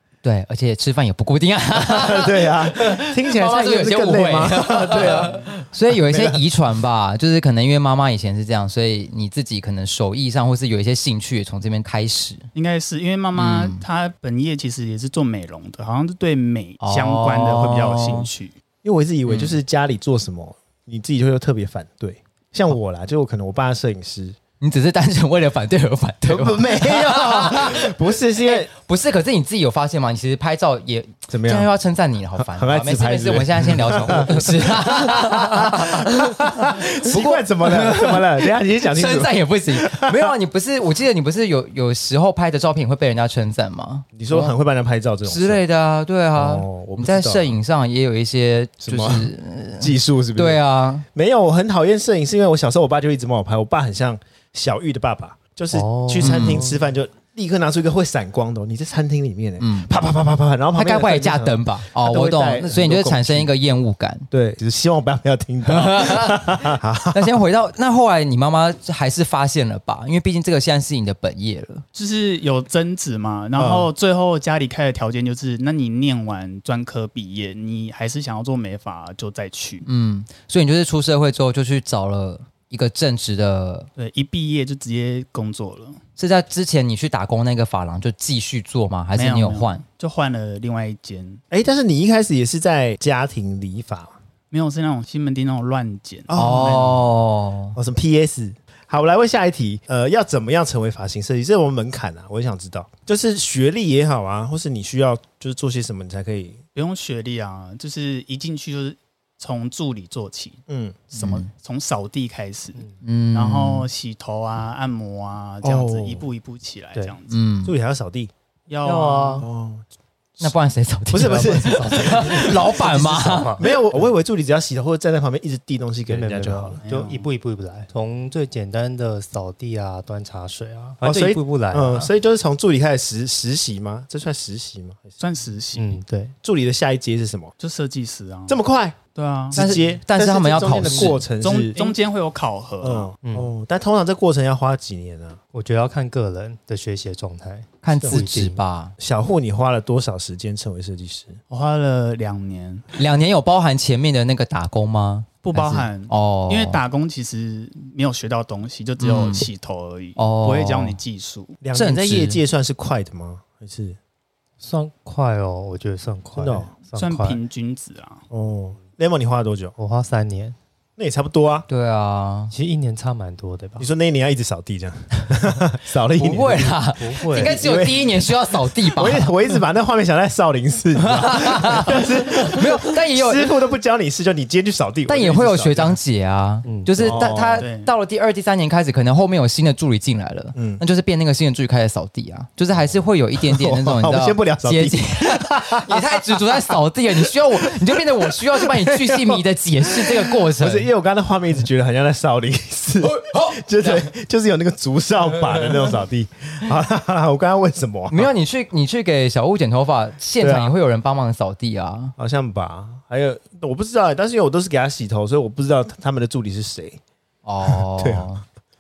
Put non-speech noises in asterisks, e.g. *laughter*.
对，而且吃饭也不固定啊， *laughs* 对啊，听起来餐饮业不是更累吗？对啊，所以有一些遗传吧，就是可能因为妈妈以前是这样，所以你自己可能手艺上或是有一些兴趣也从这边开始。应该是因为妈妈嗯她本业其实也是做美容的，好像是对美相关的会比较有兴趣。哦因为我一直以为就是家里做什么，你自己就会特别反对。像我啦，就我可能我爸是摄影师，你只是单纯为了反对而反对吗？ *laughs* 没有， *laughs* 不是是因为不是，可是你自己有发现吗？你其实拍照也怎么样这样又要称赞你，好烦。很很爱好没自事拍没是事，不我是们现在先聊小故事。啊 *laughs* 奇怪怎么 *laughs* 了？怎么了？等一下啊你先讲清称楚。赞也不行， *laughs* 没有啊？你不是？我记得你不是有有时候拍的照片会被人家称赞吗？你说很会帮人拍照这种之类的啊，对啊。哦我不你知道在摄影上也有一些就什么是呃技术是不是？对，啊，没有，我很讨厌摄影，是因为我小时候我爸就一直帮我拍，我爸很像小玉的爸爸，就是哦去餐厅吃饭就立刻拿出一个会闪光的哦，你在餐厅里面呢，嗯啪啪啪啪啪，然后他旁边该不会也架人就想灯吧？哦，他都我会懂带，那所以你就很会多产生工具一个厌恶感。 *laughs* 对，只是希望我爸不要听到。那先回到那后来，你妈妈还是发现了吧？因为毕竟这个现在是你的本业了。就是有争执嘛，然后最后家里开的条件就是，那你念完专科毕业，你还是想要做美发就再去，嗯，所以你就是出社会之后就去找了一个正职的，对，一毕业就直接工作了，是在之前你去打工那个发廊就继续做吗？还是你有换？就换了另外一间，哎，但是你一开始也是在家庭理发没有是那种西门町那种乱剪，哦，哦，什么 PS？好，我来问下一题，呃，要怎么样成为发型设计？这有没有门槛啊？我也想知道，就是学历也好啊，或是你需要就是做些什么，你才可以，不用学历啊，就是一进去就是从助理做起，嗯，什么嗯从扫地开始，嗯然后洗头啊、按摩啊，这样子哦一步一步起来，对这样子嗯，助理还要扫地要要啊啊哦，那不然谁 *laughs* 扫地？不是不是，老板吗？没有，我我以为助理只要洗头或者站在旁边一直递东西给人家就好了。没有就一步一步一步来，从最简单的扫地啊、端茶水啊，哦反所正以一步一步来、啊。嗯，所以就是从助理开始实实习吗？这算实习吗？还是算实习，嗯，对，助理的下一阶是什么？就设计师啊，这么快？对啊，但直是接？但是他们要这中间的考试过程是中中间会有考核，啊嗯嗯哦，但通常这过程要花几年啊呢？我觉得要看个人的学习的状态。看资质吧，小户，你花了多少时间成为设计师？我花了两年，两年有包含前面的那个打工吗？不包还含是哦，因为打工其实没有学到东西，就只有嗯洗头而已，哦不会教你技术。两正年在业职界算是快的吗？还是算快哦，我觉得算快，真的哦算快。平均值啊，哦，Lemon 你花了多久？我花三年，那也差不多啊。对啊，其实一年差蛮多的吧你？说那一年要一直扫地这 *laughs* 样，扫了一不年。会啦，不会应该只有第一年需要扫地吧我？一我一直把那画面想在少林寺， *laughs* 你知道吗没有，但也有师傅都不教你事，就你今天去扫地，但我就也一直会有扫学地长姐啊，嗯就是他、哦他对到了第二、第三年开始，可能后面有新的助理进来了，嗯那就是变那个新的助理开始扫地啊，就是还是会有一点点那好 *laughs* 种，你我们知道，先不聊扫地接近 *laughs* 也太执着在扫地了，你需要我，你就变得我需要去帮你巨细靡的解释这个过程哦不。是，因为我刚刚那画面一直觉得很像在少林寺， *laughs* 就是就是有那个竹扫把的那种扫 *laughs* 地。好啦好啦，我刚刚问什么啊、没有，你去你去给小屋剪头发，现对场啊也会有人帮忙扫地啊。好像吧，还有我不知道欸、但是因为我都是给他洗头，所以我不知道他们的助理是谁。哦，对啊